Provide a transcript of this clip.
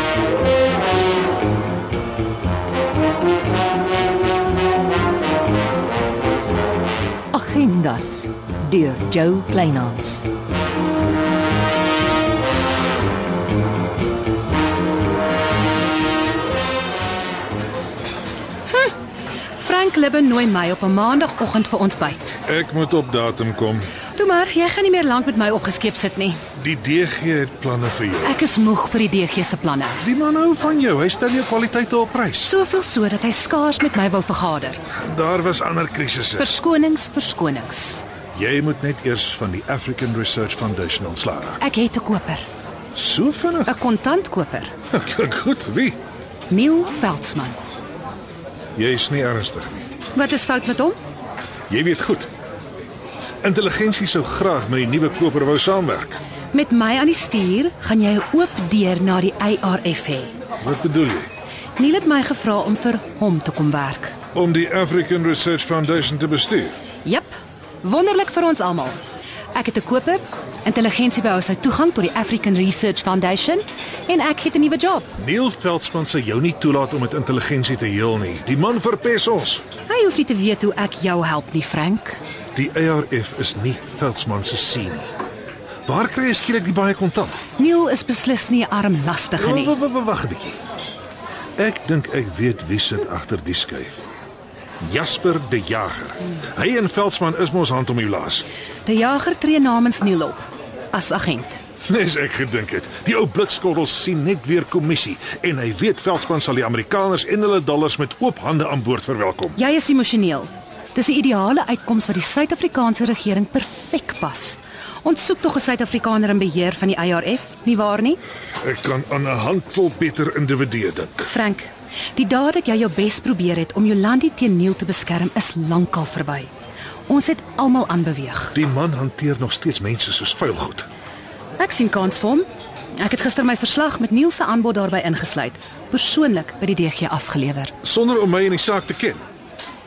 Agendas deur Jo Kleinhans. Frank Libben nooi my op 'n maandagooggend vir ontbyt. Ek moet op datum kom. Toe maar, jy gaan nie meer lank met my opgeskeep sit nie. Die DG het planne vir jou. Ek is moeg vir die DG se planne. Die man hou van jou. Hy stel jou kwaliteite op prys. Soveel so dat hy skaars met my wil vergader. Daar was ander krisisse. Verskonings, verskonings. Jy moet net eers van die African Research Foundation ontslaa raak. Ek het 'n koper, So vinnig. 'n kontantkoper, Klink goed. Wie? Neil Veldsmann. Jy's nie ernstig nie. Wat is fout met hom? Jy weet goed. Intelligensie sou graag met die nuwe koper wou saamwerk. Met my aan die stuur gaan jy 'n oop deur na die IRF hê. Wat bedoel jy? Neil het my gevra om vir hom te kom werk. Om die African Research Foundation te bestuur. Jep. Wonderlik vir ons almal. Ek het 'n koper, intelligensie by sy toegang tot die African Research Foundation en ek het 'n nuwe job. Neil Veldsmann sal jou nie toelaat om met intelligensie te heel nie. Die man verpes ons. Hy hoef nie te weet hoe ek jou help nie, Frank. Die ARF is nie Veldsmann se sien nie. Waar kry jy skielik die baie kontant? Neil is beslis nie 'n armlastige nie. Wa- wa- wa- Wag 'n bietjie. Ek dink ek weet wie sit agter die skuif. Jasper die Jager. Hy en Veldsmann is mos hand om die laas. Die jager tree namens Neil op as agent. Nes ek gedink het. Die ou blikskottel sien net weer kommissie en hy weet Veldsmann sal die Amerikaners en hulle dollars met oop hande aan boord verwelkom. Jy is emosioneel. Dis 'n ideale uitkoms wat die Suid-Afrikaanse regering perfek pas. Ons soek tog 'n Suid-Afrikaner in beheer van die IRF, nie waar nie? Ek kan aan 'n handvol beter individue dink. Frank, die dag dat jy jou bes probeer het om Jolandi teen Neil te beskerm is lankal verby. Ons het almal aanbeweeg. Die man hanteer nog steeds mense soos vuil goed. Ek sien kans vir hom. Ek het gister my verslag met Neil se aanbod daarbey ingesluit, persoonlik by die DG afgelewer. Sonder om my in die saak te ken.